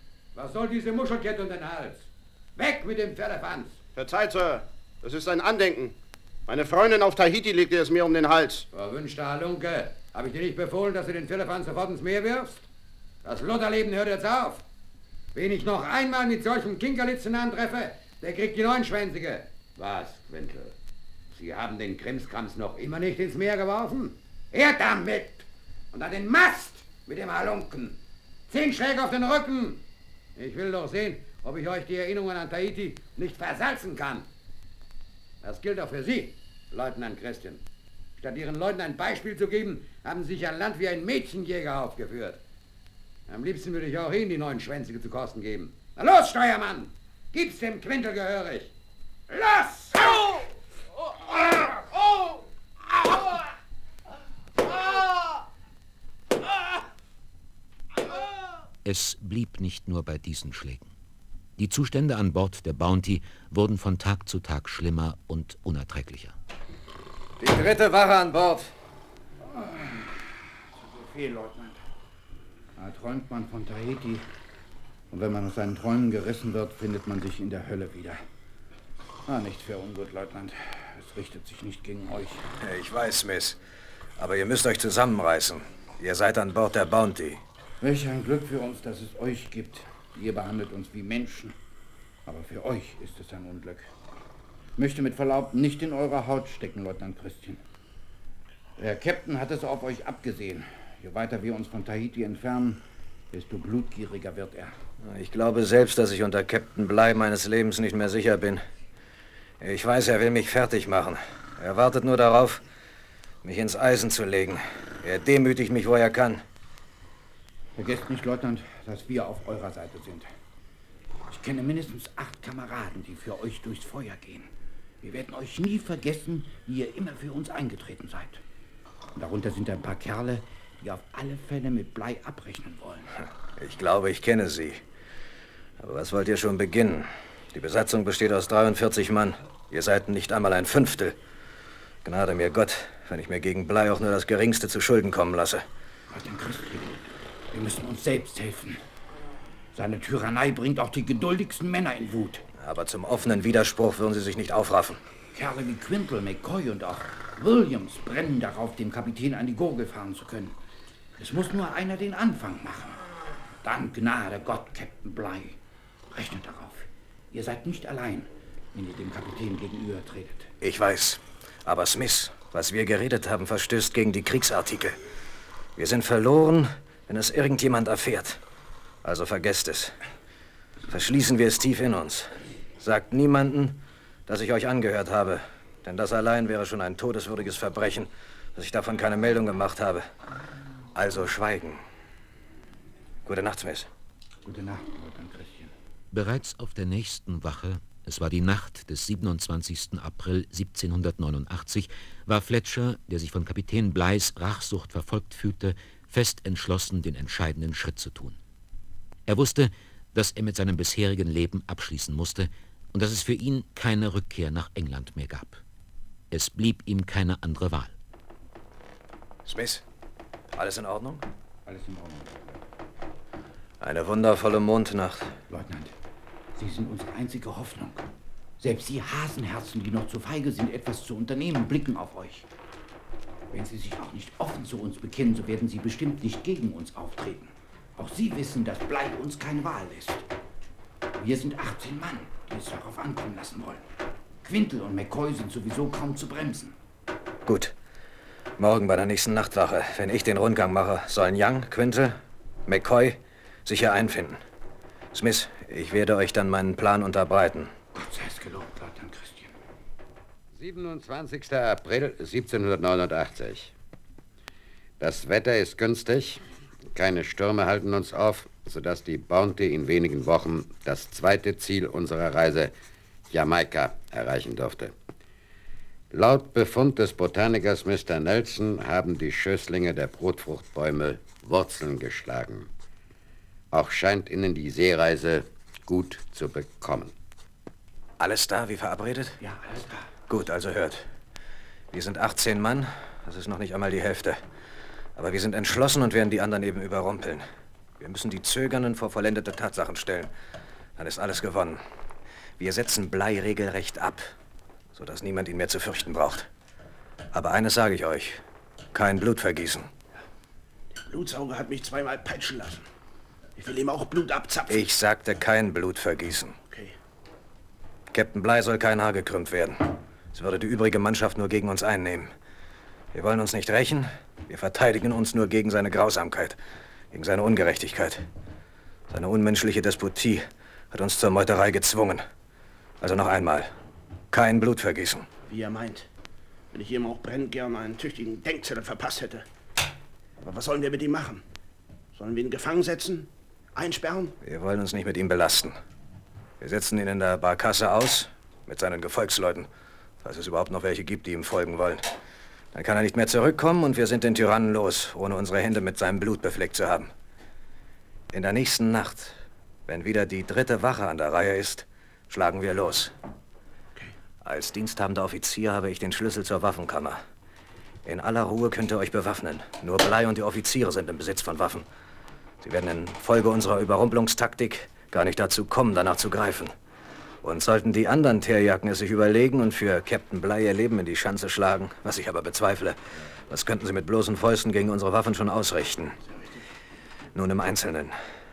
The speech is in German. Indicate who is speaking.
Speaker 1: Was soll diese Muschelkette um den Hals? Weg mit dem Pferdefanz!
Speaker 2: Verzeiht, Sir, das ist ein Andenken. Meine Freundin auf Tahiti legte es mir um den Hals.
Speaker 1: Verwünschter Halunke, habe ich dir nicht befohlen, dass du den Pferdefanz sofort ins Meer wirfst? Das Lutherleben hört jetzt auf. Wen ich noch einmal mit solchem Kinkerlitzen antreffe, der kriegt die Neunschwänzige. Was, Quintel? Sie haben den Krimskrams noch immer nicht ins Meer geworfen? Er damit! Und an den Mast mit dem Halunken! Zehn Schläge auf den Rücken! Ich will doch sehen, ob ich euch die Erinnerungen an Tahiti nicht versalzen kann. Das gilt auch für Sie, Leutnant Christian. Statt Ihren Leuten ein Beispiel zu geben, haben Sie sich ein Land wie ein Mädchenjäger aufgeführt. Am liebsten würde ich auch Ihnen die neuen Schwänzige zu Kosten geben. Na los, Steuermann! Gib's dem Quintel gehörig! Los!
Speaker 3: Es blieb nicht nur bei diesen Schlägen. Die Zustände an Bord der Bounty wurden von Tag zu Tag schlimmer und unerträglicher.
Speaker 4: Die dritte Wache an Bord.
Speaker 5: So viel, Leutnant. Da träumt man von Tahiti. Und wenn man aus seinen Träumen gerissen wird, findet man sich in der Hölle wieder. Ah, nicht für ungut, Leutnant. Es richtet sich nicht gegen euch.
Speaker 4: Ich weiß, Smith. Aber ihr müsst euch zusammenreißen. Ihr seid an Bord der Bounty.
Speaker 5: Welch ein Glück für uns, dass es euch gibt. Ihr behandelt uns wie Menschen. Aber für euch ist es ein Unglück. Ich möchte mit Verlaub nicht in eurer Haut stecken, Leutnant Christian. Der Captain hat es auf euch abgesehen. Je weiter wir uns von Tahiti entfernen, desto blutgieriger wird er.
Speaker 4: Ich glaube selbst, dass ich unter Captain Bligh meines Lebens nicht mehr sicher bin. Ich weiß, er will mich fertig machen. Er wartet nur darauf, mich ins Eisen zu legen. Er demütigt mich, wo er kann.
Speaker 5: Vergesst nicht, Leutnant, dass wir auf eurer Seite sind. Ich kenne mindestens acht Kameraden, die für euch durchs Feuer gehen. Wir werden euch nie vergessen, wie ihr immer für uns eingetreten seid. Und darunter sind ein paar Kerle, die auf alle Fälle mit Blei abrechnen wollen.
Speaker 4: Ich glaube, ich kenne sie. Aber was wollt ihr schon beginnen? Die Besatzung besteht aus 43 Mann. Ihr seid nicht einmal ein Fünftel. Gnade mir Gott, wenn ich mir gegen Blei auch nur das Geringste zu Schulden kommen lasse.
Speaker 5: Christian, wir müssen uns selbst helfen. Seine Tyrannei bringt auch die geduldigsten Männer in Wut.
Speaker 4: Aber zum offenen Widerspruch würden sie sich nicht aufraffen.
Speaker 5: Kerle wie Quintal, McCoy und auch Williams brennen darauf, dem Kapitän an die Gurgel fahren zu können. Es muss nur einer den Anfang machen. Dann Gnade Gott, Captain Bly. Rechnet darauf. Ihr seid nicht allein, wenn ihr dem Kapitän gegenüber tretet.
Speaker 4: Ich weiß. Aber Smith, was wir geredet haben, verstößt gegen die Kriegsartikel. Wir sind verloren, wenn es irgendjemand erfährt. Also vergesst es. Verschließen wir es tief in uns. Sagt niemanden, dass ich euch angehört habe. Denn das allein wäre schon ein todeswürdiges Verbrechen, dass ich davon keine Meldung gemacht habe. Also schweigen. Gute Nacht, Smith.
Speaker 5: Gute Nacht, Leutnant Christian.
Speaker 3: Bereits auf der nächsten Wache, es war die Nacht des 27. April 1789, war Fletcher, der sich von Kapitän Bleis Rachsucht verfolgt fühlte, fest entschlossen, den entscheidenden Schritt zu tun. Er wusste, dass er mit seinem bisherigen Leben abschließen musste und dass es für ihn keine Rückkehr nach England mehr gab. Es blieb ihm keine andere Wahl.
Speaker 4: Smith, alles in Ordnung?
Speaker 5: Alles in Ordnung.
Speaker 4: Eine wundervolle Mondnacht.
Speaker 5: Leutnant, Sie sind unsere einzige Hoffnung. Selbst Sie Hasenherzen, die noch zu feige sind, etwas zu unternehmen, blicken auf euch. Wenn Sie sich auch nicht offen zu uns bekennen, so werden Sie bestimmt nicht gegen uns auftreten. Auch Sie wissen, dass Blei uns keine Wahl lässt. Wir sind 18 Mann, die es darauf ankommen lassen wollen. Quintel und McCoy sind sowieso kaum zu bremsen.
Speaker 4: Gut. Morgen bei der nächsten Nachtwache, wenn ich den Rundgang mache, sollen Young, Quintel, McCoy sich hier einfinden. Smith, ich werde euch dann meinen Plan unterbreiten.
Speaker 5: Gott sei es gelobt.
Speaker 1: 27. April 1789. Das Wetter ist günstig. Keine Stürme halten uns auf, sodass die Bounty in wenigen Wochen das zweite Ziel unserer Reise, Jamaika, erreichen durfte. Laut Befund des Botanikers Mr. Nelson haben die Schösslinge der Brotfruchtbäume Wurzeln geschlagen. Auch scheint ihnen die Seereise gut zu bekommen.
Speaker 4: Alles da, wie verabredet?
Speaker 5: Ja, alles da.
Speaker 4: Gut, also hört. Wir sind 18 Mann, das ist noch nicht einmal die Hälfte. Aber wir sind entschlossen und werden die anderen eben überrumpeln. Wir müssen die Zögernden vor vollendete Tatsachen stellen. Dann ist alles gewonnen. Wir setzen Blei regelrecht ab, sodass niemand ihn mehr zu fürchten braucht. Aber eines sage ich euch. Kein Blut vergießen.
Speaker 6: Der Blutsauger hat mich zweimal peitschen lassen. Ich will ihm auch Blut abzapfen.
Speaker 4: Ich sagte kein Blut vergießen.
Speaker 6: Okay.
Speaker 4: Captain Blei soll kein Haar gekrümmt werden. Es würde die übrige Mannschaft nur gegen uns einnehmen. Wir wollen uns nicht rächen. Wir verteidigen uns nur gegen seine Grausamkeit, gegen seine Ungerechtigkeit. Seine unmenschliche Despotie hat uns zur Meuterei gezwungen. Also noch einmal. Kein Blut vergießen.
Speaker 6: Wie er meint. Wenn ich ihm auch brennend gern einen tüchtigen Denkzettel verpasst hätte. Aber was sollen wir mit ihm machen? Sollen wir ihn gefangen setzen? Einsperren?
Speaker 4: Wir wollen uns nicht mit ihm belasten. Wir setzen ihn in der Barkasse aus, mit seinen Gefolgsleuten, falls es überhaupt noch welche gibt, die ihm folgen wollen. Dann kann er nicht mehr zurückkommen und wir sind den Tyrannen los, ohne unsere Hände mit seinem Blut befleckt zu haben. In der nächsten Nacht, wenn wieder die dritte Wache an der Reihe ist, schlagen wir los. Als diensthabender Offizier habe ich den Schlüssel zur Waffenkammer. In aller Ruhe könnt ihr euch bewaffnen. Nur Blei und die Offiziere sind im Besitz von Waffen. Sie werden infolge unserer Überrumpelungstaktik gar nicht dazu kommen, danach zu greifen. Und sollten die anderen Teerjacken es sich überlegen und für Captain Blei ihr Leben in die Schanze schlagen, was ich aber bezweifle, was könnten sie mit bloßen Fäusten gegen unsere Waffen schon ausrichten? Nun im Einzelnen.